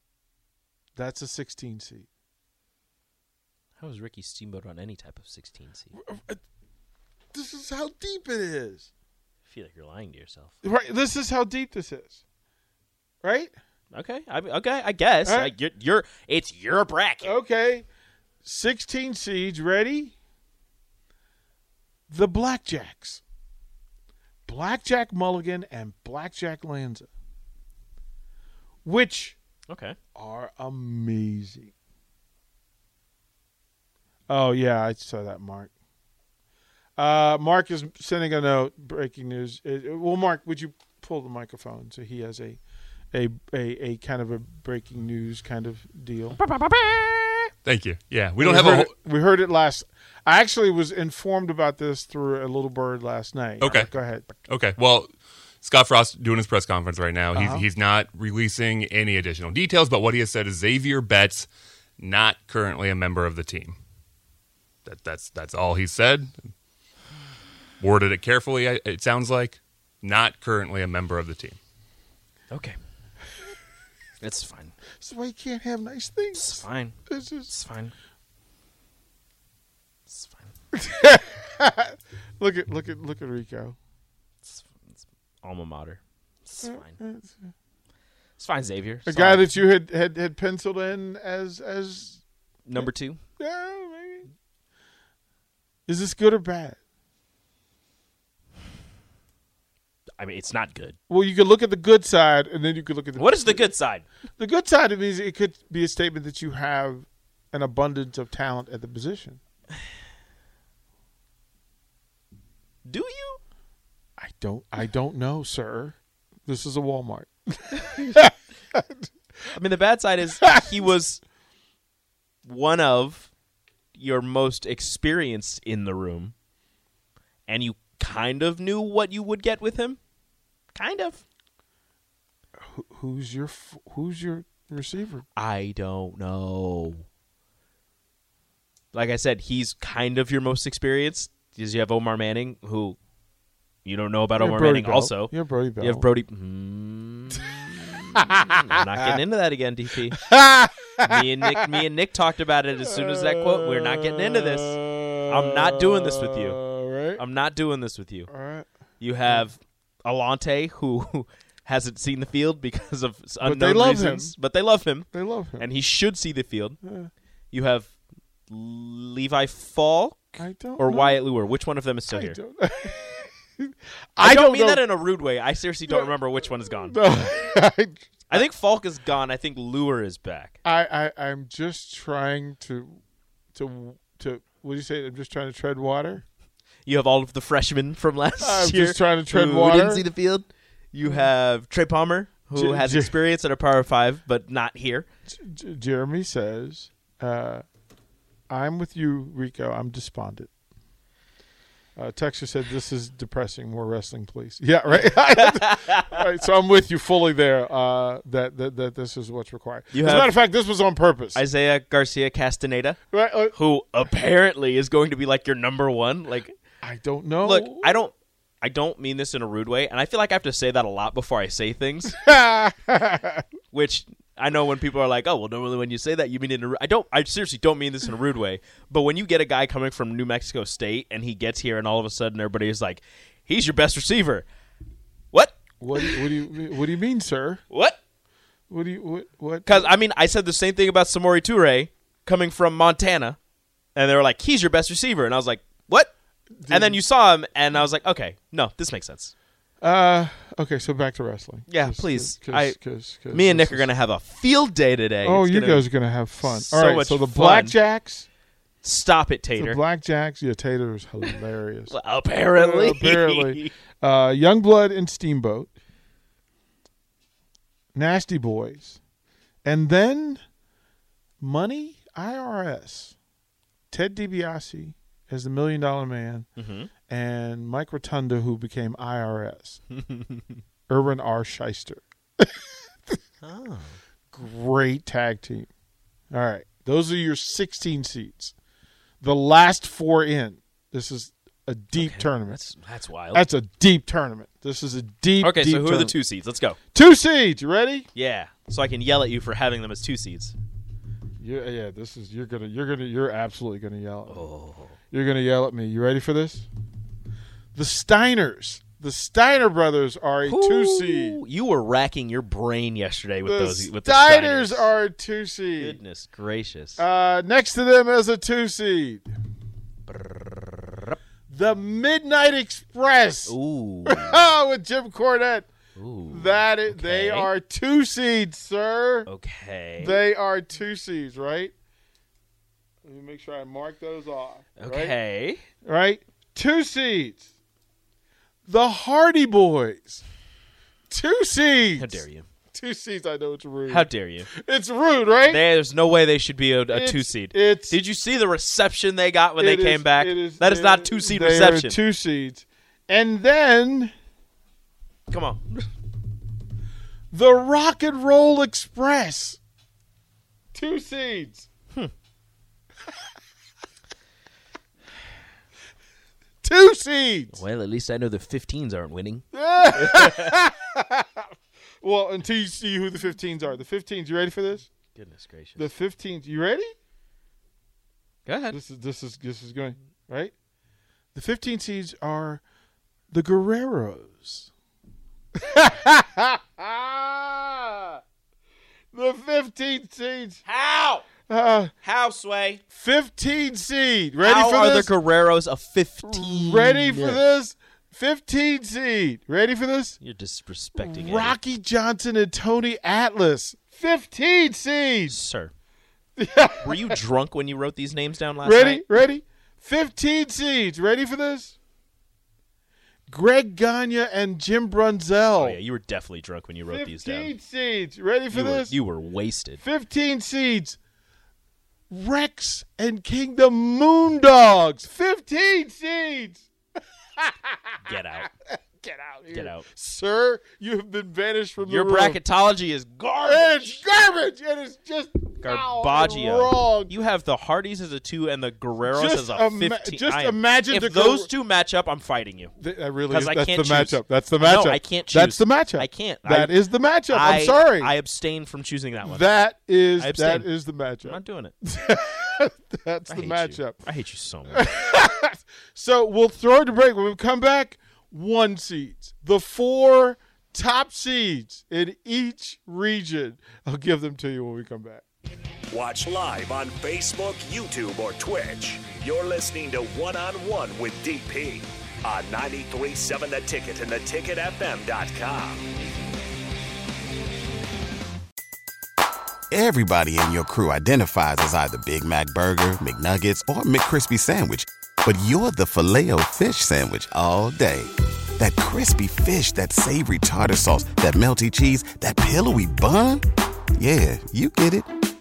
That's a 16 seed. How is Ricky Steamboat on any type of 16 seed? I This is how deep it is. feel like you're lying to yourself. Right? This is how deep this is. Right? Okay. I mean, okay, I guess. All Like right. Oh. you're, you're it's your bracket. Okay. 16 seeds. Ready? The Blackjacks. Blackjack Mulligan and Blackjack Lanza. Which Okay. are amazing. Oh, yeah. I saw that, Mark. Uh, Mark is sending a note. Breaking news. Uh, Well, Mark, would you pull the microphone so he has a, a, a, a kind of a breaking news kind of deal? Thank you. Yeah, we don't we have a heard whole, it, we heard it last. I actually was informed about this through a little bird last night. Okay. go ahead. okay. Well, Scott Frost doing his press conference right now. He's he's not releasing any additional details, but what he has said is Xavier Betts not currently a member of the team. That that's that's all he said. Worded it carefully. I- It sounds like not currently a member of the team. Okay. It's fine. That's why you can't have nice It's things. fine. This is It's fine. It's fine. look at look at look at Rico. It's, it's alma mater. It's Mm-hmm. fine. It's fine, Xavier. A It's guy all right. that you had had, had penciled in as as number two. yeah, maybe. Is this good or bad? I mean, it's not good. Well, you could look at the good side, and then you could look at the What is the good side? the good side. It means it could be a statement that you have an abundance of talent at the position. Do you? I don't I don't know, sir. This is a Walmart. I mean, the bad side is he was one of your most experienced in the room, and you kind of knew what you would get with him. Kind of. Who- Who's your f- who's your receiver? I don't know. Like I said, he's kind of your most experienced because you have Omar Manning, who you don't know about You have Omar Brody Manning. Bell. Also, You have Brody Bell. You have Brody. Mm, I'm not getting into that again, DP. me and Nick, me and Nick talked about it as soon as that quote. We're not getting into this. I'm not doing this with you. All right. I'm not doing this with you. All right. You have Alante, who hasn't seen the field because of s- unknown they love reasons, him. but they love him, They love him. and he should see the field. You have Levi Falk I don't or know. Wyatt Lure. Which one of them is still I here? don't, I don't don't mean know. that in a rude way. I seriously don't remember which one is gone. I, I think Falk is gone. I think Lure is back. I, I I'm just trying to to to what do you say? I'm just trying to tread water. You have all of the freshmen from last I'm year. just trying to tread who water. Mm. Didn't see the field. You have Trey Palmer, who J- has J- experience at a Power Five, but not here. J- Jeremy says, uh, "I'm with you, Rico. I'm despondent." Uh, Texas said, "This is depressing. More wrestling, please." Yeah, right. All right, so I'm with you fully there. Uh, that, that that this is what's required. You As a have- matter of fact, this was on purpose. Isaiah Garcia Castaneda, Right, uh, who apparently is going to be like your number one. Like, I don't know. look, I don't, I don't mean this in a rude way, and I feel like I have to say that a lot before I say things. which I know when people are like, "Oh, well, normally when you say that, you mean it." In a ru-" I don't. I seriously don't mean this in a rude way, but when you get a guy coming from New Mexico State and he gets here, and all of a sudden everybody is like, "He's your best receiver." What? What do you, what do you what do you mean, sir? What? What do you what what? Because I mean, I said the same thing about Samori Toure coming from Montana, and they were like, "He's your best receiver," and I was like, "What?" and then you saw him, and I was like, "Okay, no, this makes sense." Uh, okay, so back to wrestling. Yeah, Just- please. Cause, I- 'cause- 'cause Me and this Nick are is- gonna have a field day today. Oh, It's you gonna- guys are gonna have fun. so All right, much so the fun. blackjacks, stop it, the Tater. blackjacks. Yeah, Tater is hilarious. apparently, Apparently, uh, Youngblood and Steamboat, Nasty Boys, and then Money IRS, Ted DiBiase as the Million Dollar Man, and Mike Rotunda who became IRS, Irwin R. Shyster. Oh. Great tag team. All right, those are your 16 seats. The last four in. This is a deep tournament. That's that's wild. That's a deep tournament. This is a deep. okay, deep so who are the tournament. two seeds? Let's go. Two seeds. You ready? Yeah, so I can yell at you for having them as two seeds. Yeah, yeah. This is you're gonna you're gonna you're absolutely gonna yell. At me. Oh. You're gonna yell at me. You ready for this? The Steiners. The Steiner brothers are a two seed. Ooh, You were racking your brain yesterday with The those. e, With Steiners the Steiners are a two seed. Goodness gracious! Uh, next to them is a two seed. The Midnight Express. Oh, Ooh, with Jim Cornette. ooh. That is, they Okay. are two seeds, sir. Okay. They are two C's, right? Let me make sure I mark those off. Right? okay. Right? Two seeds. The Hardy Boys. Two seeds. How dare you? Two seeds. I know it's rude. How dare you? it's rude, right? There's no way they should be a, a It's- two seed. It's Did you see the reception they got when they it is- came back? it is- that is it- not two seed they are reception. Two seeds. And then Come on. the Rock and Roll Express. Two seeds. Hmm. two seeds. Well, at least I know the 15s aren't winning. Well, until you see who the 15s are. The 15s, you ready for this? Goodness gracious. The 15s, you ready? Go ahead. This is this is this is going right. The 15 seeds are the Guerreros. the 15 seeds. How? Uh, How, Sway? 15 seed. Ready How for are this? the Guerreros a 15? ready for this? 15 seed. Ready for this? You're disrespecting Eddie. Rocky Johnson and Tony Atlas. 15 seeds. Sir. Were you drunk when you wrote these names down last Ready? night? Ready? 15 seeds. Ready for this? Greg Gagne and Jim Brunzell. Oh yeah, you were definitely drunk when you wrote these down. Fifteen seeds. Ready for You were, this? you were wasted. Fifteen seeds. Rex and Kingdom Moondogs. Fifteen seeds. Get out. Get out here. Get out. Sir, you have been banished from Your the room. bracketology is It's garbage. garbage. It is just foul and Garbaggio. Wrong. You have the Hardys as a two and the Guerreros Just as a ima- fifteen. just I am- imagine if the Guer- those two match up, I'm fighting you. Th- that really 'Cause is. I That's can't the choose. matchup. That's the No, matchup. I can't That's the choose. matchup. I can't. That I- is the matchup. I- am sorry. I abstain from choosing that one. that is I abstain. that is the I'm matchup. not doing it. That's I the hate matchup. You. I hate you so much. So we'll throw it to break. When we come back, one seeds. The four top seeds in each region. I'll give them to you when we come back. Watch live on Facebook, YouTube, or Twitch. You're listening to One on One with DP on 937 The Ticket and theticketfm.com. Everybody in your crew identifies as either Big Mac Burger, McNuggets, or McCrispy Sandwich. But you're the filet fish Sandwich all day. That crispy fish, that savory tartar sauce, that melty cheese, that pillowy bun. Yeah, you get it.